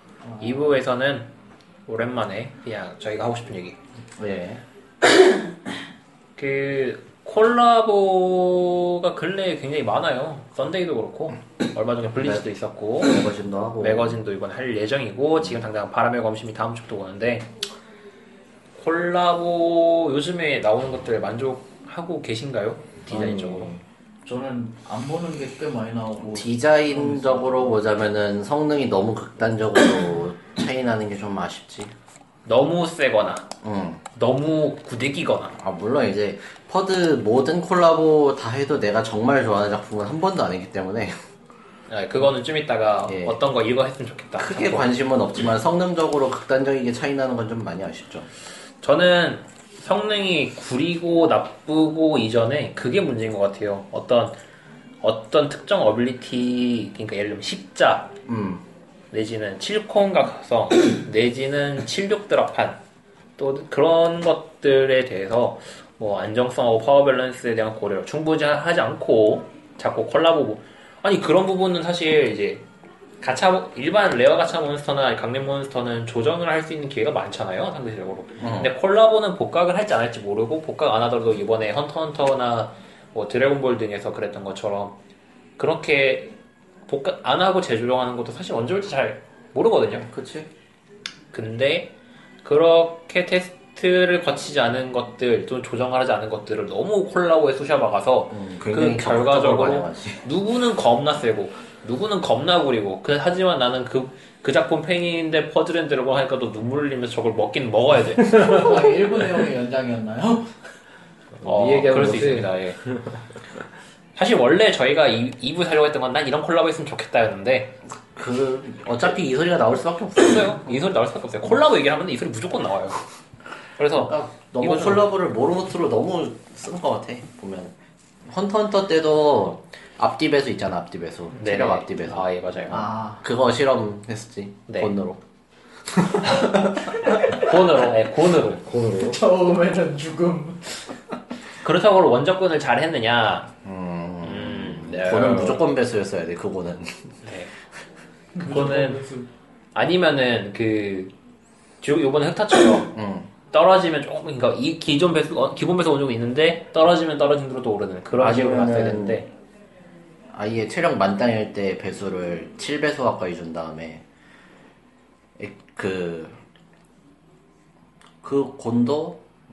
아. 2부에서는 오랜만에 그냥 저희가 하고 싶은 얘기 예. 그 콜라보가 근래에 굉장히 많아요. 썬데이도 그렇고 얼마 전에 블리츠도 있었고 매거진도 네. 하고. 매거진도 이번 할 예정이고 지금 당장 바람의 검심이 다음 주부터 오는데 콜라보 요즘에 나오는 것들 만족하고 계신가요? 디자인적으로 음. 저는 안 보는 게 꽤 많이 나오고 디자인적으로 보자면은 성능이 너무 극단적으로 차이나는 게 좀 아쉽지. 너무 세거나 응. 너무 구데기거나 아, 물론 이제 퍼드 모든 콜라보 다 해도 내가 정말 좋아하는 작품은 한 번도 아니기 때문에 아, 그거는 좀 이따가 예. 어떤 거 이거 했으면 좋겠다. 크게 관심은 없지만 성능적으로 극단적이게 차이나는 건 좀 많이 아쉽죠. 저는 성능이 구리고 나쁘고 이전에 그게 문제인 것 같아요. 어떤 어떤 특정 어빌리티 그러니까 예를 들면 십자 음. 내지는 7콘 각성 내지는 76 드랍판 또 그런 것들에 대해서 뭐 안정성하고 파워 밸런스에 대한 고려를 충분히 하지 않고 자꾸 콜라보 아니 그런 부분은 사실 이제 가차 일반 레어 가차 몬스터나 강림 몬스터는 조정을 할 수 있는 기회가 많잖아요 상대적으로 근데 콜라보는 복각을 할지 안 할지 모르고 복각 안 하더라도 이번에 헌터 헌터나 뭐 드래곤볼 등에서 그랬던 것처럼 그렇게 복각 안 하고 재조정하는 것도 사실 언제 올지 잘 모르거든요 그치? 근데 그렇게 테스트를 거치지 않은 것들 또 조정을 하지 않은 것들을 너무 콜라보에 쑤셔박아서 음, 그 결과적으로- 반영하지. 누구는 겁나 세고 누구는 겁나 구리고 그- 하지만 나는 그, 그 작품 팬인데 퍼즐앤드래곤 하니까 또 눈물 흘리면서 저걸 먹긴 먹어야 돼 아, 일본 내용의 연장이었나요? 어, 네 얘기하는 그럴 수 거지. 있습니다. 예. 사실 원래 저희가 2, 부 사려고 했던 건 난 이런 콜라보 했으면 좋겠다였는데 그 어차피 이 소리가 나올 수밖에 없어. 없어요. 이 소리 나올 수밖에 없어요. 콜라보 얘기를 하면 이 소리 무조건 나와요. 그래서 그러니까 너무 이거죠. 콜라보를 모르모트로 너무 쓴 것 같아 보면 헌터헌터 때도 앞뒤 배수 있잖아 앞뒤 배수 체력 앞뒤 배수 아예 맞아요. 아 그거 실험했었지 네. 본으로 곤으로 예, 곤으로 곤으로. 처음에는 죽음 그렇다고 그걸 원접근을 잘 했느냐? 음, 음, 네. 그거는 무조건 배수였어야 돼 그거는 네. 그거는 아니면은 그 주- 요번에 흑타처럼 음. 떨어지면 조금 그러니까 이 기존 배수 어, 기본 배수 원종이 있는데 떨어지면 떨어진 대로 또 오르는 그런 식으로 아니면은- 갔어야 되는데 아예 체력 만땅일 때 배수를 7배수 가까이 준 다음에 에- 그... 그 곤도